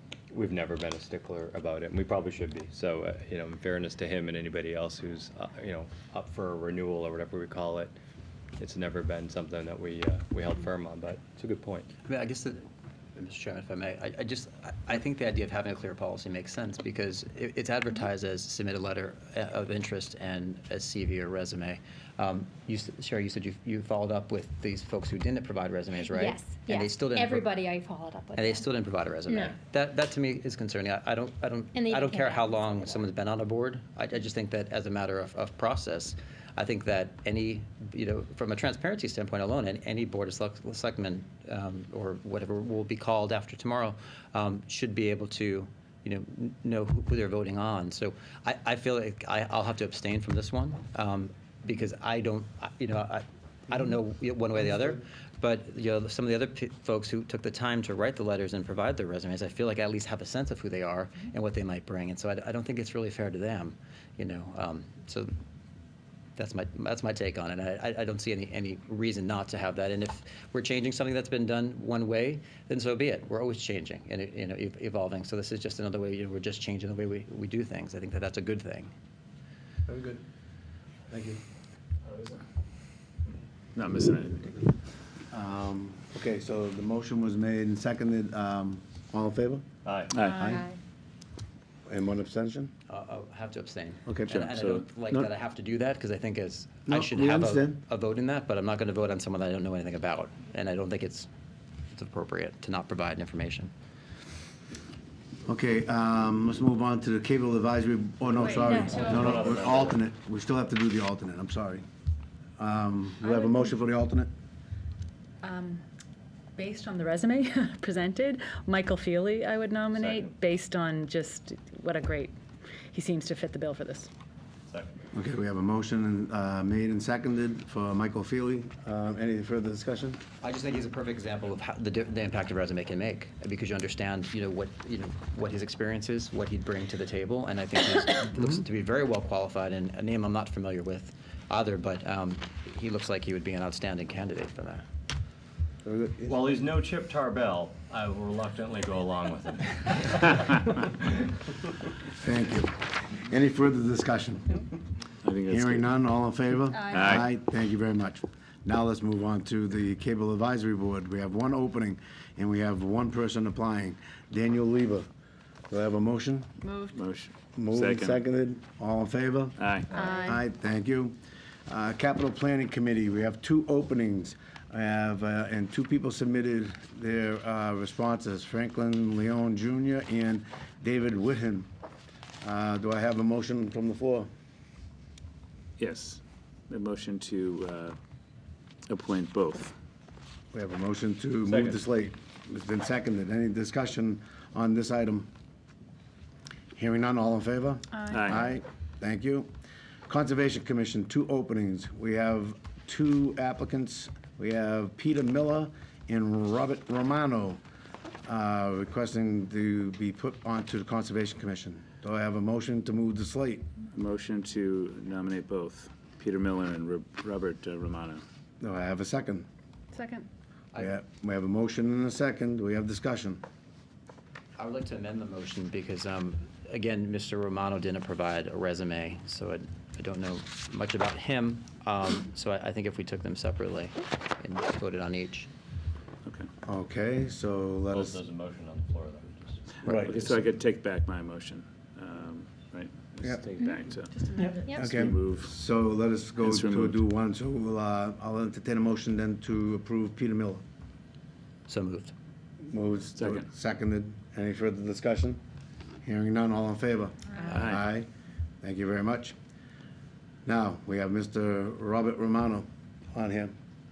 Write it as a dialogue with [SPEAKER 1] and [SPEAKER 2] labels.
[SPEAKER 1] we've never been a stickler about it, and we probably should be. So, uh, you know, in fairness to him and anybody else who's, uh, you know, up for a renewal or whatever we call it, it's never been something that we, uh, we held firm on, but it's a good point.
[SPEAKER 2] I mean, I guess, that- Mr. Chairman, if I may, I, I just, I, I think the idea of having a clear policy makes sense because it, it's advertised as submit a letter uh, of interest and a CV or resume. Um, you, s- Sherry, you said you, you followed up with these folks who didn't provide resumes, right?
[SPEAKER 3] Yes,
[SPEAKER 2] And they
[SPEAKER 3] yes.
[SPEAKER 2] still didn't. pro-
[SPEAKER 3] Everybody I followed up with.
[SPEAKER 2] And they
[SPEAKER 3] them.
[SPEAKER 2] still didn't provide a resume.
[SPEAKER 3] No.
[SPEAKER 2] That, that to me is concerning. I, I don't, I don't,
[SPEAKER 3] And they
[SPEAKER 2] I
[SPEAKER 3] even
[SPEAKER 2] don't
[SPEAKER 3] came
[SPEAKER 2] care
[SPEAKER 3] back
[SPEAKER 2] how
[SPEAKER 3] and said
[SPEAKER 2] long
[SPEAKER 3] that.
[SPEAKER 2] someone's been on a board. I, I just think that as a matter of, of process, I think that any, you know, from a transparency standpoint alone, and any board of select, selectmen, um, or whatever will be called after tomorrow, um, should be able to, you know, n- know who they're voting on. So I, I feel like I, I'll have to abstain from this one, um, because I don't, I- you know, I, I don't know y- one way or the other, but, you know, some of the other p- folks who took the time to write the letters and provide their resumes, I feel like I at least have a sense of who they are and what they might bring, and so I, d- I don't think it's really fair to them, you know, um, so that's my, that's my take on it. I, I- I don't see any, any reason not to have that, and if we're changing something that's been done one way, then so be it. We're always changing and, it- you know, ev- evolving, so this is just another way, you know, we're just changing the way we, we do things. I think that that's a good thing.
[SPEAKER 4] Very good. Thank you.
[SPEAKER 5] Not missing anything.
[SPEAKER 4] Um, Okay, so the motion was made and seconded. Um, All in favor?
[SPEAKER 1] Aye.
[SPEAKER 3] Aye.
[SPEAKER 4] And one abstention?
[SPEAKER 2] I'll I'll uh, have to abstain.
[SPEAKER 4] Okay,
[SPEAKER 2] And-
[SPEAKER 4] sure.
[SPEAKER 2] And I
[SPEAKER 5] So-
[SPEAKER 2] don't like
[SPEAKER 4] No.
[SPEAKER 2] that I have to do that, because I think as, I
[SPEAKER 4] No,
[SPEAKER 2] should
[SPEAKER 4] we
[SPEAKER 2] have a,
[SPEAKER 4] understand.
[SPEAKER 2] a vote in that, but I'm not gonna vote on someone that I don't know anything about, and I don't think it's, it's appropriate to not provide information.
[SPEAKER 4] Okay, um, let's move on to the Cable Advisory, oh, no,
[SPEAKER 6] Wait,
[SPEAKER 4] sorry. No,
[SPEAKER 6] no.
[SPEAKER 4] no, we're alternate. We still have to do the alternate, I'm sorry. Um, Do we have a motion for the alternate?
[SPEAKER 6] Um, Based on the resume presented, Michael Feely I would nominate,
[SPEAKER 1] Second.
[SPEAKER 6] based on just what a great, he seems to fit the bill for this.
[SPEAKER 1] Second.
[SPEAKER 4] Okay, we have a motion uh, made and seconded for Michael Feely. Uh, Any further discussion?
[SPEAKER 2] I just think he's a perfect example of how, the, di- the impact a resume can make, because you understand, you know, what, you know, what his experience is, what he'd bring to the table, and I think he looks to be very well qualified, and a name I'm not familiar with either, but, um, he looks like he would be an outstanding candidate for that.
[SPEAKER 4] Very good. Yes?
[SPEAKER 1] While he's no Chip Tarbell, I will reluctantly go along with him.
[SPEAKER 4] Thank you. Any further discussion?
[SPEAKER 5] I think that's
[SPEAKER 4] Hearing
[SPEAKER 5] good.
[SPEAKER 4] none, all in favor?
[SPEAKER 5] Aye.
[SPEAKER 4] Thank you very much. Now let's move on to the Cable Advisory Board. We have one opening, and we have one person applying, Daniel Lieber. Do I have a motion?
[SPEAKER 5] Motion.
[SPEAKER 4] Moved and seconded, all in favor?
[SPEAKER 5] Aye.
[SPEAKER 4] Aye, thank you. Uh, Capital Planning Committee, we have two openings. I have, uh, and two people submitted their uh, responses, Franklin Leon Jr. and David Whitten. Uh, Do I have a motion from the floor?
[SPEAKER 5] Yes. A motion to uh, appoint both.
[SPEAKER 4] We have a motion to move
[SPEAKER 1] Second.
[SPEAKER 4] the slate. It's been seconded. Any discussion on this item? Hearing none, all in favor?
[SPEAKER 5] Aye.
[SPEAKER 4] thank you. Conservation Commission, two openings. We have two applicants. We have Peter Miller and Robert Romano uh, requesting to be put onto the Conservation Commission. Do I have a motion to move the slate?
[SPEAKER 5] A motion to nominate both Peter Miller and Ro- Robert uh, Romano.
[SPEAKER 4] Do I have a second?
[SPEAKER 6] Second.
[SPEAKER 4] We have- we have a motion and a second. Do we have discussion?
[SPEAKER 2] I would like to amend the motion because, um, again, Mr. Romano didn't provide a resume, so I, I don't know much about him. Um, so I, I think if we took them separately and voted on each.
[SPEAKER 5] Okay.
[SPEAKER 4] Okay, so let us.
[SPEAKER 1] motion on the floor, though.
[SPEAKER 4] Right.
[SPEAKER 5] Okay, so I could take back my motion, um, right?
[SPEAKER 4] Yep.
[SPEAKER 5] Just take back to,
[SPEAKER 3] Yep.
[SPEAKER 4] Okay,
[SPEAKER 5] Remove.
[SPEAKER 4] so let us go
[SPEAKER 5] It's
[SPEAKER 4] to
[SPEAKER 5] removed.
[SPEAKER 4] do one, so we'll, uh, I'll entertain a motion then to approve Peter Miller.
[SPEAKER 2] So moved.
[SPEAKER 4] Moves.
[SPEAKER 5] Second.
[SPEAKER 4] Seconded. Any further discussion? Hearing none, all in favor?
[SPEAKER 5] Aye.
[SPEAKER 4] Thank you very much. Now, we have Mr. Robert Romano on here.